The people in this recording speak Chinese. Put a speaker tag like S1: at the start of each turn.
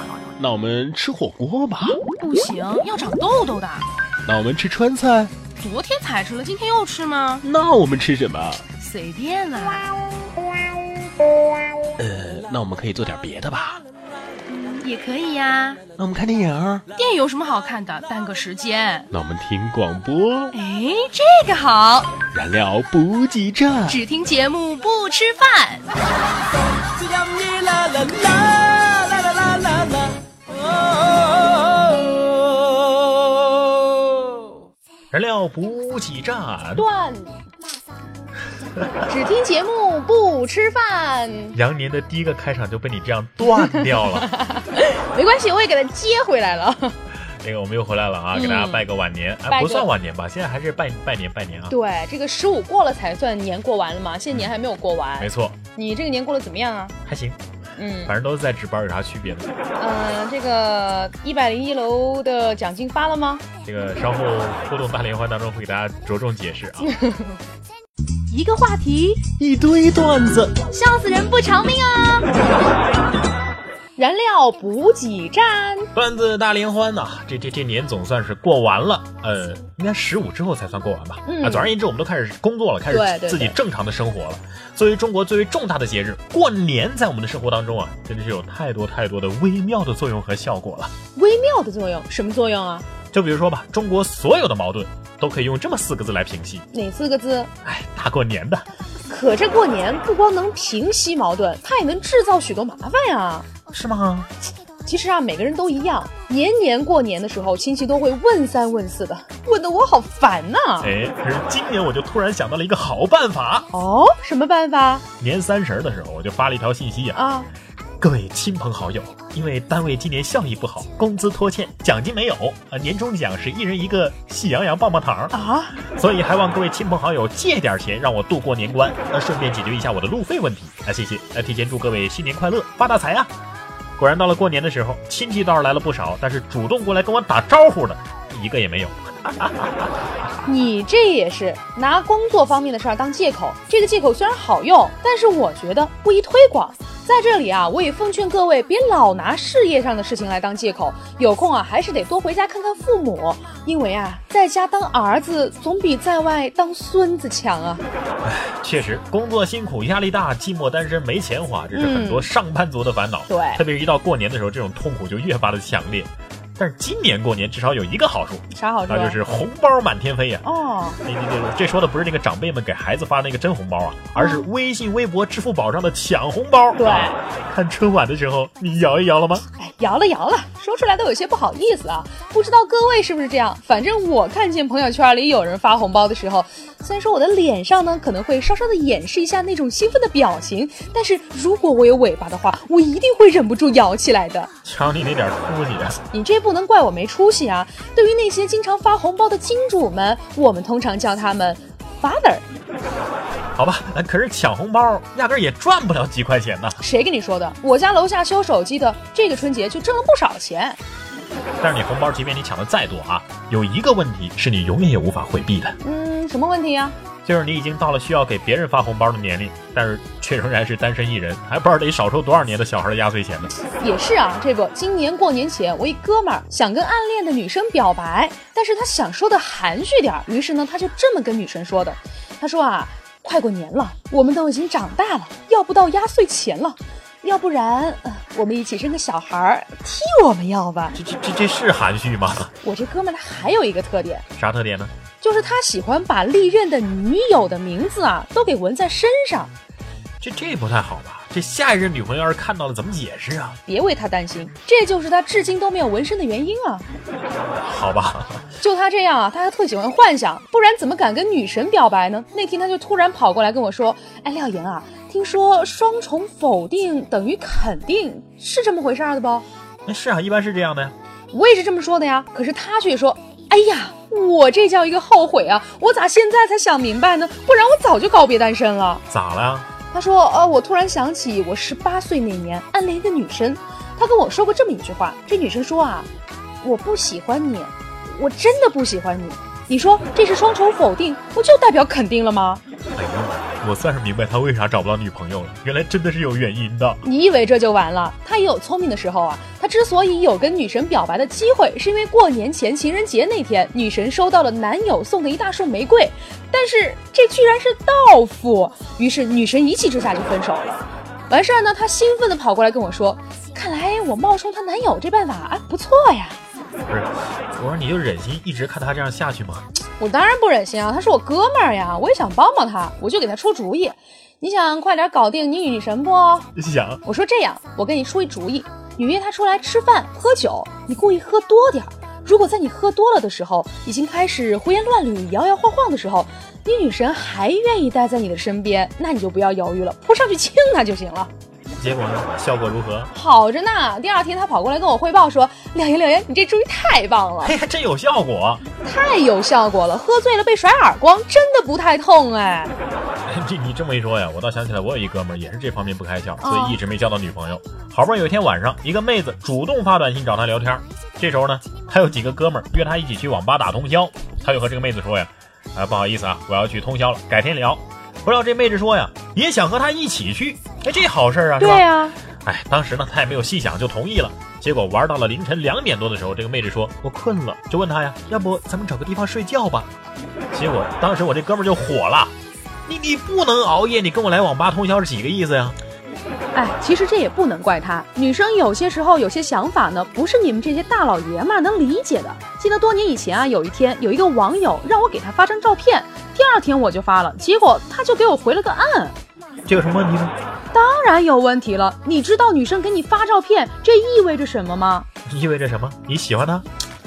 S1: 那我们吃火锅吧。
S2: 不行，要长痘痘的。
S1: 那我们吃川菜。
S2: 昨天才吃了，今天又吃吗？
S1: 那我们吃什么？
S2: 随便啦、
S1: 呃，那我们可以做点别的吧。
S2: 也可以呀、
S1: 那我们看电影儿。
S2: 电影有什么好看的？耽搁时间。
S1: 那我们听广播。
S2: 哎，这个好，
S1: 燃料补给站。
S2: 只听节目不吃饭。
S1: 燃料补给站，
S2: 段，只听节目不吃饭，
S1: 羊年的第一个开场就被你这样断掉 了。
S2: 没关系，我也给他接回来了。
S1: 那个我们又回来了啊，给大家拜个晚年，哎，
S2: 拜个
S1: 不算晚年吧，现在还是拜拜年拜年啊。
S2: 对，这个十五过了才算年过完了嘛，现在年还没有过完
S1: 没。错，
S2: 你这个年过得怎么样啊？
S1: 还行，
S2: 嗯，
S1: 反正都是在值班，有啥区别呢？
S2: 呃，这个一百零一楼的奖金发了吗？
S1: 这个稍后互动大联欢当中会给大家着重解释啊。
S2: 一个话题，
S1: 一堆段子，
S2: 笑死人不偿命啊！燃料补给站，
S1: 段子大联欢呐、这这这年总算是过完了，呃，应该十五之后才算过完吧。
S2: 嗯
S1: 啊，总而言之，我们都开始工作了，开
S2: 对
S1: 始
S2: 对
S1: 自己
S2: 对
S1: 正常的生活了。作为中国最为重大的节日，过年在我们的生活当中啊，真的是有太多太多的微妙的作用和效果了。
S2: 微妙的作用，什么作用啊？
S1: 就比如说吧，中国所有的矛盾都可以用这么四个字来平息。
S2: 哪四个字？
S1: 哎，大过年的，
S2: 可这过年不光能平息矛盾，它也能制造许多麻烦呀、
S1: 是吗？
S2: 其实啊，每个人都一样，年年过年的时候，亲戚都会问三问四的，问得我好烦呐、
S1: 哎，可是今年我就突然想到了一个好办法。
S2: 哦，什么办法
S1: 年三十儿的时候，我就发了一条信息啊，
S2: 啊？
S1: 各位亲朋好友，因为单位今年效益不好，工资拖欠，奖金没有，啊，年终奖是一人一个喜羊羊棒棒糖，
S2: 啊，
S1: 所以还望各位亲朋好友借点钱让我度过年关，那顺便解决一下我的路费问题，啊，谢谢，啊，提前祝各位新年快乐，发大财啊！果然到了过年的时候，亲戚倒是来了不少，但是主动过来跟我打招呼的一个也没有。
S2: 你这也是拿工作方面的事儿当借口。这个借口虽然好用，但是我觉得不宜推广。在这里啊，我也奉劝各位别老拿事业上的事情来当借口，有空啊还是得多回家看看父母，因为啊，在家当儿子总比在外当孙子强啊。
S1: 确实，工作辛苦，压力大，寂寞单身，没钱花，这是很多上班族的烦恼。
S2: 嗯对
S1: 特别是一到过年的时候，这种痛苦就越发的强烈。但是今年过年至少有一个好处，
S2: 啥好处？啊
S1: 那就是红包满天飞呀、哎
S2: 哦，
S1: 你你你，这说的不是那个长辈们给孩子发那个真红包啊，而是微信、微博、支付宝上的抢红包。
S2: 嗯对
S1: 啊看春晚的时候，你摇一摇了吗？
S2: 哎，摇了摇了，说出来都有些不好意思啊。不知道各位是不是这样？反正我看见朋友圈里有人发红包的时候，虽然说我的脸上呢可能会稍稍的掩饰一下那种兴奋的表情，但是如果我有尾巴的话，我一定会忍不住摇起来的。
S1: 瞧你那点出息啊！
S2: 你这不能怪我没出息啊。对于那些经常发红包的金主们，我们通常叫他们 father。
S1: 好吧，呃可是抢红包压根儿也赚不了几块钱呢。
S2: 谁跟你说的？我家楼下修手机的，这个春节就挣了不少钱。
S1: 但是你红包，即便你抢的再多啊，有一个问题是你永远也无法回避的，
S2: 嗯，什么问题呀、
S1: 就是你已经到了需要给别人发红包的年龄，但是却仍然是单身一人，还不知道得少收多少年的小孩的压岁钱呢。
S2: 也是啊，这个今年过年前，我一哥们儿想跟暗恋的女生表白，但是他想说的含蓄点儿，于是呢，他就这么跟女生说的，他说啊，快过年了，我们都已经长大了，要不到压岁钱了，要不然、呃我们一起生个小孩儿替我们要吧。
S1: 这这这这是含蓄 吗？
S2: 我这哥们儿他还有一个特点，
S1: 啥特点呢？
S2: 就是他喜欢把历任的女友的名字啊都给纹在身上。
S1: 这这不太好吧？这下一任女朋友要是看到了怎么解释啊？
S2: 别为他担心，这就是他至今都没有纹身的原因啊。
S1: 好吧，
S2: 就他这样啊，他还特喜欢幻想，不然怎么敢跟女神表白呢？那天他就突然跑过来跟我说：“哎，廖岩啊，听说双重否定等于肯定，是这么回事儿的不？
S1: 那是啊，一般是这样的呀。
S2: 我也是这么说的呀。”可是他却说：“哎呀，我这叫一个后悔啊！我咋现在才想明白呢？不然我早就告别单身了。”
S1: 咋了啊呀？
S2: 他说：“呃，我突然想起我十八岁那年暗恋一个女生，她跟我说过这么一句话。这女生说啊，我不喜欢你，我真的不喜欢你。你说这是双重否定，不就代表肯定了吗？
S1: 哎呦，我算是明白他为啥找不到女朋友了，原来真的是有原因的。
S2: 你以为这就完了？他也有聪明的时候啊。他之所以有跟女神表白的机会，是因为过年前情人节那天，女神收到了男友送的一大束玫瑰，但是这居然是到付，于是女神一气之下就分手了。完事儿呢，她兴奋的跑过来跟我说：“看来我冒充她男友这办法啊，不错呀。”
S1: 不是，我说你就忍心一直看他这样下去吗？
S2: 我当然不忍心啊，他是我哥们儿呀，我也想帮帮他，我就给他出主意。你想快点搞定你与女神不？
S1: 想，
S2: 我说这样，我给你出一主意，你约她出来吃饭喝酒，你故意喝多点儿。如果在你喝多了的时候，已经开始胡言乱语、摇摇晃晃的时候，你女神还愿意待在你的身边，那你就不要犹豫了，扑上去亲她就行了。
S1: 结果呢？效果如何？
S2: 好着呢，第二天他跑过来跟我汇报说：“亮言，亮言，你这主意太棒了，
S1: 嘿，还真有效果。
S2: 太有效果了！喝醉了被甩耳光，真的不太痛哎。
S1: 这 你这么一说呀，我倒想起来，我有一哥们儿也是这方面不开窍，所以一直没交到女朋友。好不容易有一天晚上，一个妹子主动发短信找他聊天儿，这时候呢，他有几个哥们儿约他一起去网吧打通宵，他就和这个妹子说呀，啊、不好意思啊，我要去通宵了，改天聊。不料这妹子说呀，也想和他一起去，哎，这好事儿啊，是吧？
S2: 对啊，
S1: 哎，当时呢，他也没有细想，就同意了。结果玩到了凌晨两点多的时候，这个妹子说：“我困了。”就问他呀：“要不咱们找个地方睡觉吧？”结果当时我这哥们儿就火了：“你你不能熬夜，你跟我来网吧通宵是几个意思呀？
S2: 哎，其实这也不能怪他，女生有些时候有些想法呢，不是你们这些大老爷们儿能理解的。记得多年以前啊，有一天有一个网友让我给他发张照片，第二天我就发了，结果他就给我回了个暗。
S1: 这有什么问题呢？
S2: 当然有问题了，你知道女生给你发照片这意味着什么吗？
S1: 意味着什么？你喜欢他？